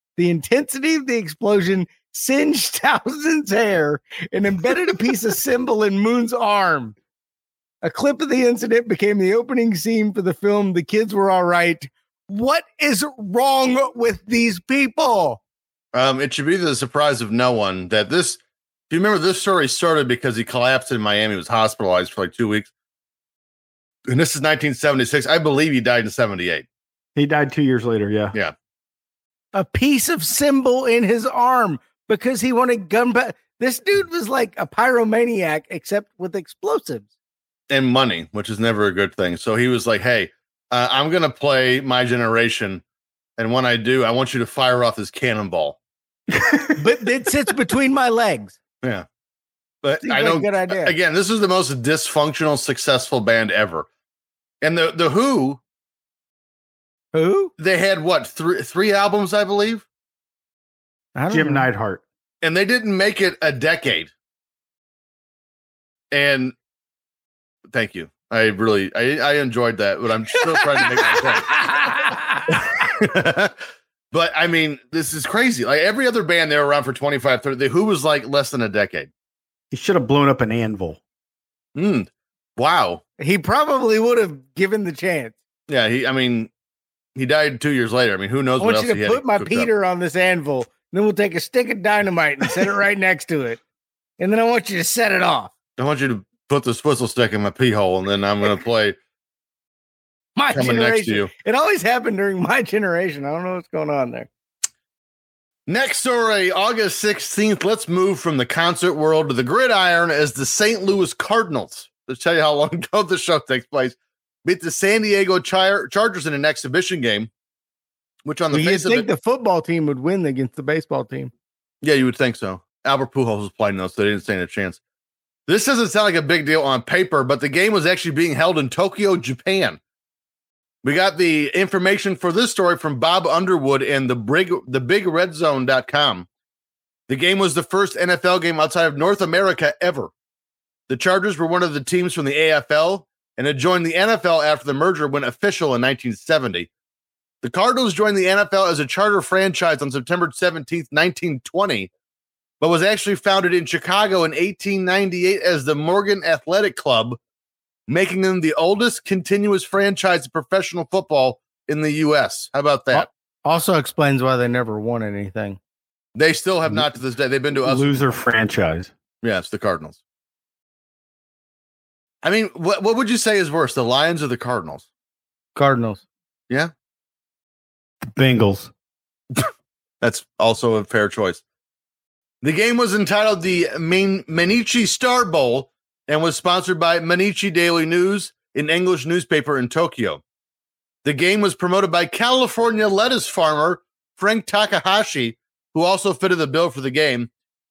The intensity of the explosion singed Townsend's hair and embedded a piece of symbol in Moon's arm. A clip of the incident became the opening scene for the film The Kids Were All Right. What is wrong with these people? Um, it should be to the surprise of no one that this you remember this story started because he collapsed in Miami, was hospitalized for like two weeks. And this is 1976. I believe he died in 78. He died two years later. Yeah. a piece of symbol in his arm because he wanted gunpowder. This dude was like a pyromaniac, except with explosives. and money, which is never a good thing. So he was like, "Hey, uh, I'm gonna play my generation, and when I do, I want you to fire off this cannonball." But it sits between my legs. But Seems I like a don't. good idea. Again, this is the most dysfunctional, successful band ever. And the the Who, Who? they had what three three albums, I believe, I don't Jim know. Neidhart. and they didn't make it a decade. And thank you. I really I, I enjoyed that, but I'm still trying to make my point. but I mean, this is crazy. Like every other band, they were around for 25, 30. The Who was like less than a decade. He should have blown up an anvil. Hmm. Wow. He probably would have given the chance. Yeah. He, I mean, he died two years later. I mean, who knows what I want else you he to had put my cooked up. Peter on this anvil, and then we'll take a stick of dynamite and set it right next to it. And then I want you to set it off. I want you to put the swizzle stick in my pee hole, and then I'm going to play My coming generation. next to you. It always happened during my generation. I don't know what's going on there. Next story, August 16th. Let's move from the concert world to the gridiron as the St. Louis Cardinals, to tell you how long ago the show takes place, beat the San Diego Char- Chargers in an exhibition game, which on the You'd face of it, think the football team would win against the baseball team. Yeah, you would think so. Albert Pujols was playing though, so they didn't stand a chance. This doesn't sound like a big deal on paper, but the game was actually being held in Tokyo, Japan. We got the information for this story from Bob Underwood and the big the bigredzone.com. The game was the first NFL game outside of North America ever. The Chargers were one of the teams from the AFL and had joined the NFL after the merger went official in 1970. The Cardinals joined the NFL as a charter franchise on September 17th, 1920, but was actually founded in Chicago in 1898 as the Morgan Athletic Club, making them the oldest continuous franchise of professional football in the U.S. How about that? Also explains why they never won anything. They still have not to this day. They've been to us. Loser franchise. Yeah, it's the Cardinals. I mean, what what would you say is worse, the Lions or the Cardinals? Cardinals. Bengals. That's also a fair choice. The game was entitled the Min- Manichi Star Bowl and was sponsored by Manichi Daily News, an English newspaper in Tokyo. The game was promoted by California lettuce farmer Frank Takahashi, who also fitted the bill for the game.